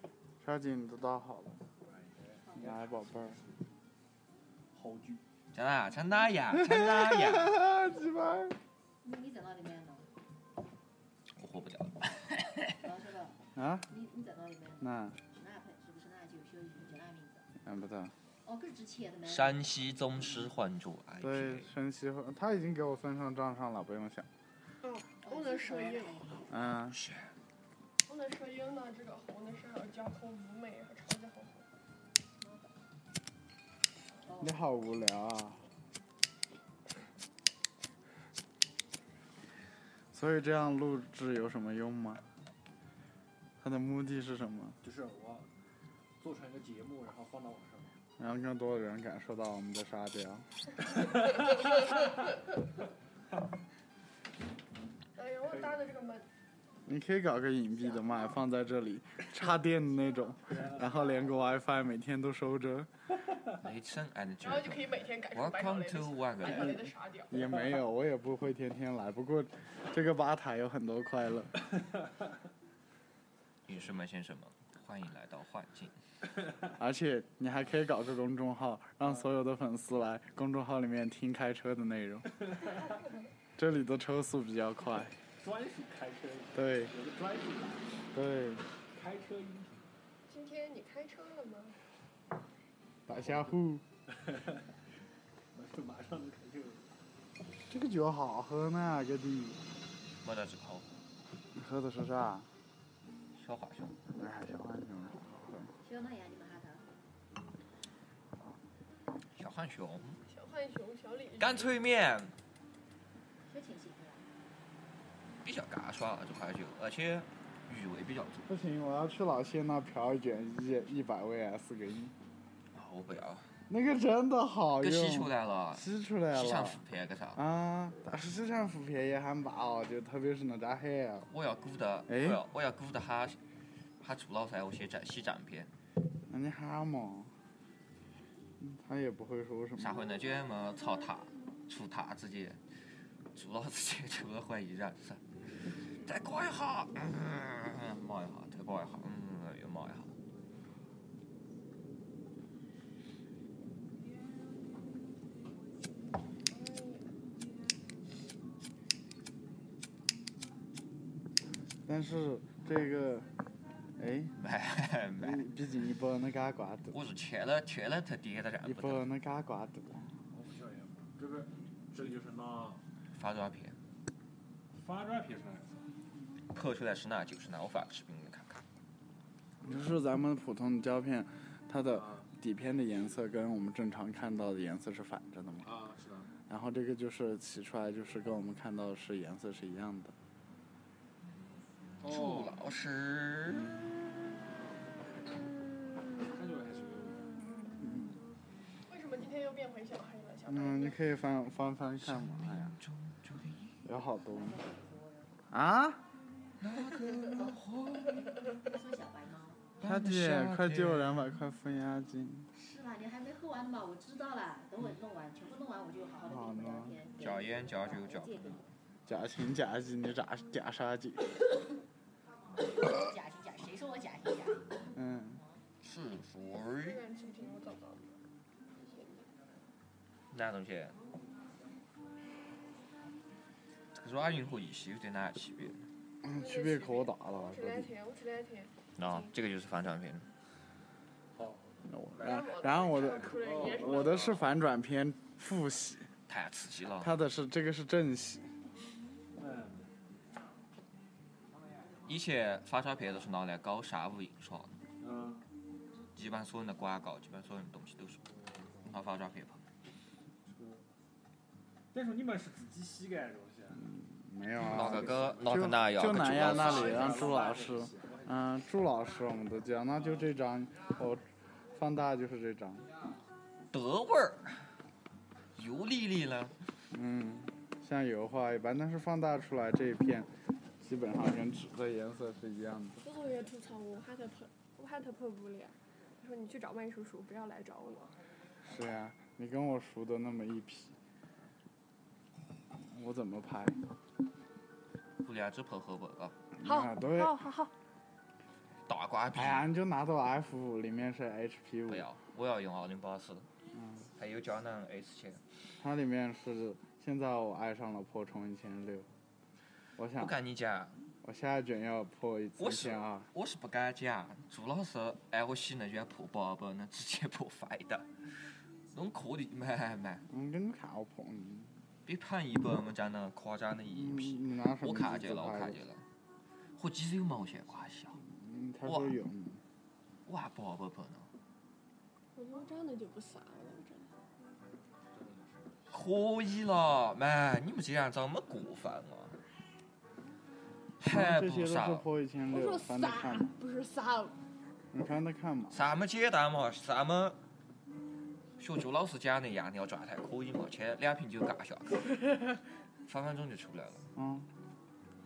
小姐你都倒好了，来宝贝儿。好酒。真的，真的呀，真的呀，啊，鸡巴！你你在哪里买呢？我活不了了。老师傅，啊，你你在哪里买？那是哪盆？是不是哪就小鱼？叫哪名字？嗯不对，哦，搿是之前的买。哦山西宗师哎幻主对， IPA，生气后他已经给我分上账上了，不用想。嗯，我能适应，嗯，是我能适应到这个红的色儿，加口五美和超级好喝。哦你好无聊啊。所以这样录制有什么用吗？它的目的是什么？就是我做成一个节目，然后放到网上。让更多的人感受到我们的沙雕。哎呀，我搭的这个门，你可以搞个隐蔽的麦放在这里，插电的那种，然后连个 WiFi，每天都收着。 Nathan and 然后就可以每天感受白小 Joe，Welcome 雷 to 的 One 白小雷 Valley。的傻屌。也没有，我也不会天天来。不过，这个吧台有很多快乐。女士们、先生们，欢迎来到幻境。而且你还可以搞个公众号，让所有的粉丝来公众号里面听开车的内容。这里的车速比较快。专属开车，对有个专属的对，开车音频。今天你开车了吗？打下呼。马上就开始。这个酒好喝呢，哥弟。没得之口，你喝的是啥？小浣熊。哎，小浣熊。小哪呀？啊你们哈头？小浣熊，小浣熊，小李。干脆面小清新的。比较嘎爽啊，这款酒，而且余味比较足。不行，我要去老谢那嫖一卷一一百 VS 给你。啊，我不要，那个真的哎好给用。吸出来了，吸出来吸上了薯。片个啥？啊，但是这项腐皮也很饱，我觉得特别是哪吒黑啊。我要顾得，我哎要我要顾得哈哈朱老噻，我写展写展片，那你哈嘛，嗯他也不会说什么。下回呢就那么操他，除他自己，朱老自己除了怀疑染噻。再过一下，嗯，摸一下，再过一下，嗯，又摸一下。但是这个，哎，买哎，买，你毕竟一包能干瓜多，我是缺了缺了他爹的一人，不包得能干瓜多。我不晓得，这个这个就是拿发照片，反转皮出来的。拍出来是哪就是哪，我发个视频给你看看。就是咱们普通的胶片，它的啊底片的颜色跟我们正常看到的颜色是反着的嘛。啊，是的。然后这个就是洗出来，就是跟我们看到的是颜色是一样的。祝哦，老师，感觉还是有为什么今天又变回小黑了？小嗯，你白，可以翻翻翻看嘛，哎呀，有好多呢。啊？说小白吗？他姐，快借我两百块付押金。是吧？你还没喝完嘛？我知道了，等我弄完，全部弄完，我就好好的给你们聊天。嚼烟嚼酒嚼不借给动你，假情假义，你咋假啥姐？假情假，谁说我假情假？嗯，是这谁？个视频我找到了。哪东西？这个软硬和一洗有点哪区别？嗯区别可大了，这这两里。天，我这两天，喏，啊这个就是反转片。然哎然后我的哦出来也是我的是反转片复洗，太刺激了！他的是这个是正洗。嗯，以前发照片都是拿来搞商务印刷的，嗯，基本所有的广告，基本所有的东西都是拿发照片拍。但是你们是自己洗干的东西啊。没有哪啊个，哥，哪个那要就个南亚老那师里啊让朱老师我还洗嗯，朱老师我们都叫，那就这张，我放大就是这张。德味儿，油腻腻了。嗯，像油画一般，但是放大出来这一片，基本上跟纸的颜色是一样的。我同学吐槽我，我怕他碰，我怕他碰不了。他说你去找麦叔叔，不要来找我。是呀、啊你跟我熟的那么一批，我怎么拍？不聊只拍河北了，啊、对，好好好，大瓜皮哎。呀，你就拿到 F 五，里面是 HP 不五，要，我要用奥林巴斯的，嗯，还有胶囊 S 七。它里面是现在我爱上了破冲一千六，我不想跟你讲，我下一卷要破一我一千二，我是不敢讲。朱老师，哎，我洗那卷破包包，能直接破坏的，弄可的，买买，嗯，跟你看我破你，比胖一百，我们讲的夸张的一你批。你拿什么我看见机子了，我拍看的见了，和肌肉毛线关系啊？嗯，他哇说有呢，我还包包包呢，我说这样的就不傻了，真的。可以了，妈，你们这样怎么过分啊？还这些不都傻是，破一千我六，说翻着傻看，，不是傻，你翻着看嘛。啥么简单嘛，啥么。学朱老师讲的一样，你要状态可以嘛，切两瓶酒干 下去，分分钟就出来了。嗯，